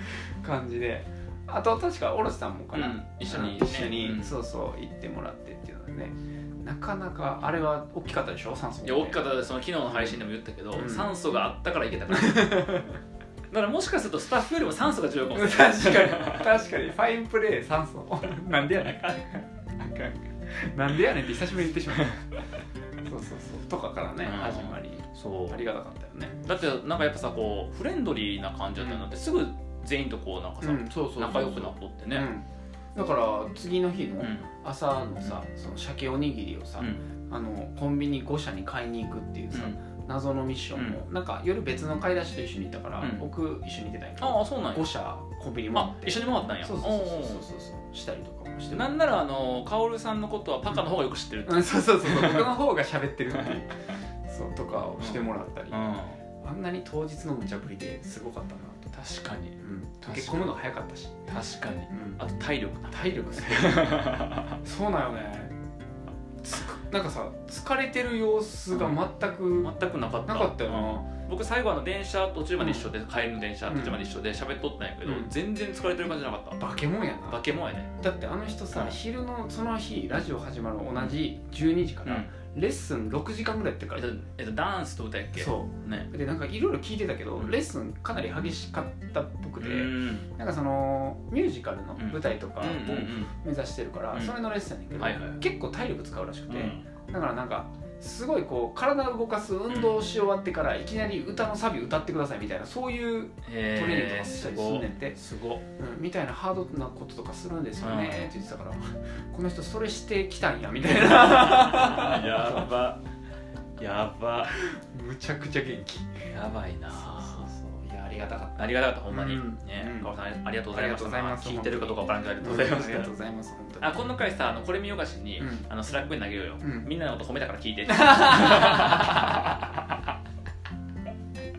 感じであと確かおろしさんもかな、うん一緒にね一緒に、うんそうそう行ってもらってっていうのでねなかなかあれは大きかったでしょ酸素ボンいベや大きかったですその昨日の配信でも言ったけど、うん酸素があったからいけたからだ からもしかするとスタッフよりも酸素が重要かもし 確れかないに確かにファインプレー酸素 なんでやねんなんでやねんって久しぶりに言ってしまった そうそうそうとかからねうん始まりそありがたかったよねうだってなんかやっぱさこうフレンドリーな感じだったよなって、すぐ全員とこうなんかさ、そうそうそう仲良くなっとってね、うんだから次の日のうん朝のさ、その鮭おにぎりをさ、うんあのコンビニ5社に買いに行くっていうさ、謎のミッションも、なんか夜別の買い出しと一緒に行ったから、うん僕一緒に行ってたんやけどああそうなんや5社コンビニもあ一緒に回ったんやそうそうそうそうおうおうそうそうしたりとかもしてなんならあのカオルさんのことはパカの方がよく知ってるって、うん、そうそうそうそう僕の方が喋ってるっていう そうとかをしてもらったり、うんあんなに当日の無茶ぶりですごかったなと、確かにうん、溶け込むのが早かったし、確かにうんあと体力な体力すごいそうなよねつくなんかさ疲れてる様子が全く、 全くなかったなかったよなうん僕最後あの電車途中まで一緒で、帰りの電車途中まで一緒で喋っとったんやけど、うん全然疲れてる感じなかった化け物や化なけ物やねだってあの人うさ、ん昼のその日ラジオ始まる同じ12時かうんら、レッスン6時間ぐらいやってるかえっら、とえっとダンスと歌やっけそねうでなんかいろいろ聞いてたけど、うんレッスンかなり激しかったっぽくうて、んなんかそのミュージカルの舞台とかをうんうん目指してるから、うんそれのレッスンやねんけど、はいはい結構体力使うらしくうんて、だからなんかすごいこう体を動かす運動をし終わってからいきなり歌のサビ歌ってくださいみたいなそういう、へートレーニングとかしたりすんねんてすごっうんみたいなハードなこととかするんですようんねって言ってたからこの人それしてきたん やみたいなやばやばむちゃくちゃ元気やばいなそういやありがたかったありがたかったほんまに、うんねうん川さんありがとうございましたありがとうございます聞いてるかどうかわからんけどありがとうごあざいまりしがとたうございます本当にあこの回さあのこれ見よがしに、うんあのスラックに投げようよ、うんみんなのこと褒めたから 聞いて